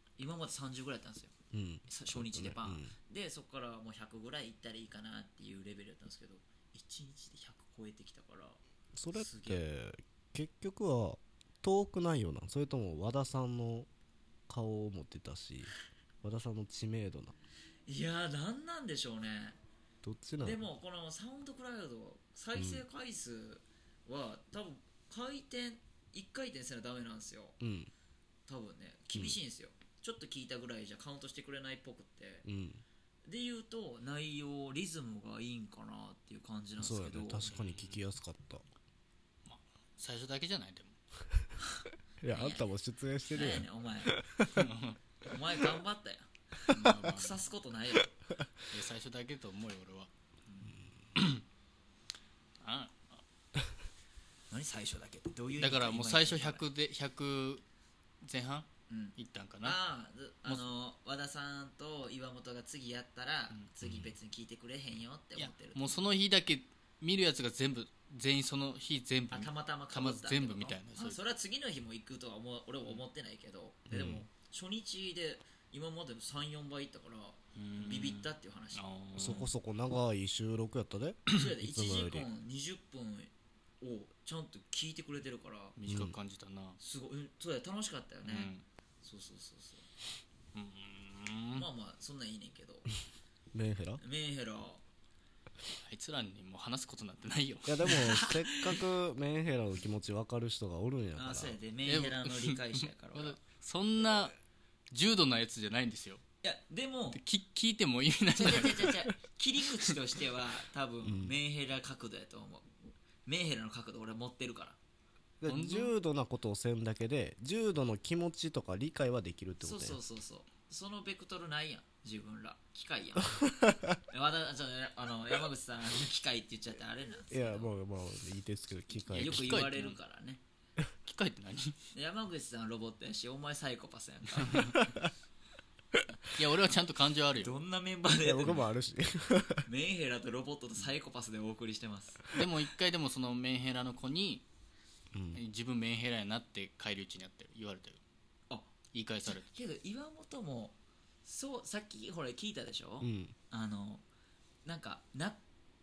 今まで30ぐらいやったんですようんさ初日でパン、うんでそこからもう100ぐらいいったらいいかなっていうレベルやったんですけど1日で100超えてきたからそれっすげて結局は遠くないようなそれとも和田さんの顔を持ってたし和田さんの知名度ないやー何なんでしょうねどっちなのでもこのサウンドクラウド再生回数は、多分回転1回転せなダメなんですようん多分ね厳しいんですよ、ちょっと聞いたぐらいじゃカウントしてくれないっぽくってうんで言うと内容リズムがいいんかなっていう感じなんでそうすやけねど、確かに聞きやすかった最初だけじゃないでもいやあんたも出演してるやなんんやねんお前お 前頑張ったよまあまあ腐すことないよいや最初だけと思うよ俺はあ何最初だけどういう意だ味からもう最初今言ったの100で100前半うんいったんかなああずあの和田さんと岩本が次やったら、次別に聞いてくれへんよってい思やってるもうその日だけ見るやつが全部全員その日全部あたまたま被ったたま全部みたいなあそういうそれは次の日も行くとは思う俺は思ってないけど、ででも初日で今までの34倍いったからうんビビったっていう話あーそこそこ長い収録やったでそうやで1いつ時もより間20分をちゃんと聞いてくれてるから短く感じたなすごいうんそうや楽しかったようね、んそうそうそうそううんまあまあそんなんいいねんけどメンヘラいメンヘラあいつらにもう話すことなんてないよやでもせっかくメンヘラの気持ち分かる人がおるんやからあそうやでメンヘラの理解者や から俺はいそんな重度なやつじゃないんですよやでもでき聞いても 意味ない違う違う違う違う切り口として は多分メンヘラ角度やと思う、メンヘラの角度俺持ってるからで重度なことをせんだけで重度の気持ちとか理解はできるってそことうやそうそうそうそのベクトルないやん自分ら機械 やん和田ちょあの山口さん機械って言っちゃってあれなんですけいどやまあまあいいですけど機い械やよく言われるからね機械って何山口さんロボットやしお前サイコパスやんかいや俺はちゃんと感情あるよどんなメンバーでいややってん僕のもあ るしメンヘラとロボットとサイコパスでお送りしてますでも一回でもそのメンヘラの子に、うん自分メンヘラやなって返り討ちにあってる言われてるあ言い返されてけど岩本もそうさっきほら聞いたでしょ、うんあのなんかな